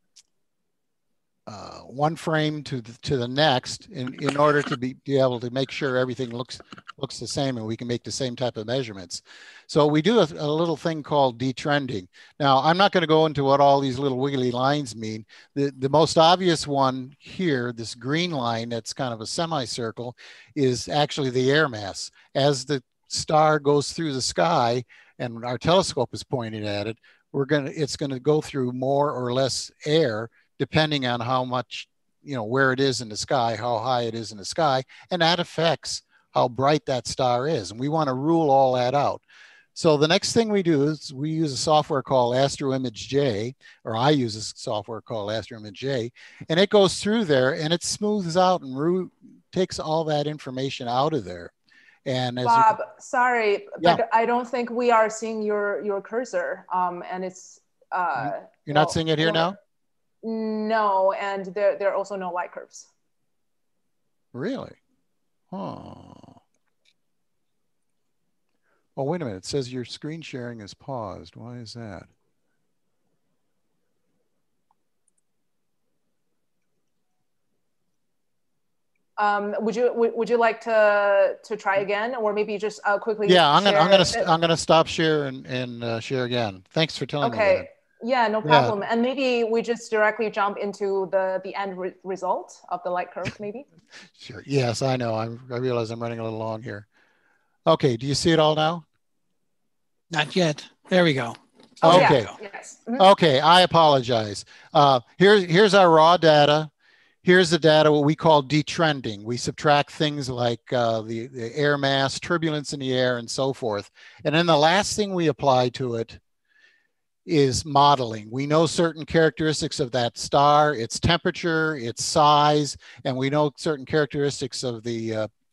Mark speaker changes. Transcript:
Speaker 1: uh, one frame to the, to the next in, in order to be, be able to make sure everything looks looks the same and we can make the same type of measurements. So we do a, a little thing called detrending. Now, I'm not going to go into what all these little wiggly lines mean. The, the most obvious one here, this green line that's kind of a semicircle, is actually the air mass. As the star goes through the sky and our telescope is pointing at it, we're to, it's going to go through more or less air depending on how much, you know, where it is in the sky, how high it is in the sky, and that affects how bright that star is. And we want to rule all that out. So the next thing we do is we use a software called AstroImage J, or I use a software called AstroImage J, and it goes through there and it smooths out and takes all that information out of there. And
Speaker 2: Bob, can, sorry, yeah. but I don't think we are seeing your your cursor. Um, and it's uh,
Speaker 1: you're not well, seeing it here now.
Speaker 2: No, and there, there are also no light curves.
Speaker 1: Really? Oh, wait a minute. It says your screen sharing is paused. Why is that?
Speaker 2: Um, would you would would you like to to try again, or maybe just uh, quickly?
Speaker 1: Yeah, I'm gonna I'm gonna I'm gonna stop share and and uh, share again. Thanks for telling
Speaker 2: okay.
Speaker 1: me. Okay.
Speaker 2: Yeah, no problem. Yeah. And maybe we just directly jump into the the end re result of the light curve, maybe.
Speaker 1: sure. Yes, I know. I'm, I realize I'm running a little long here. Okay. Do you see it all now?
Speaker 3: Not yet. There we go.
Speaker 2: Oh,
Speaker 1: okay.
Speaker 2: Yeah. Yes.
Speaker 1: Mm -hmm. Okay. I apologize. Uh, here's here's our raw data. Here's the data what we call detrending. We subtract things like uh, the, the air mass, turbulence in the air, and so forth. And then the last thing we apply to it is modeling. We know certain characteristics of that star, its temperature, its size, and we know certain characteristics of the uh,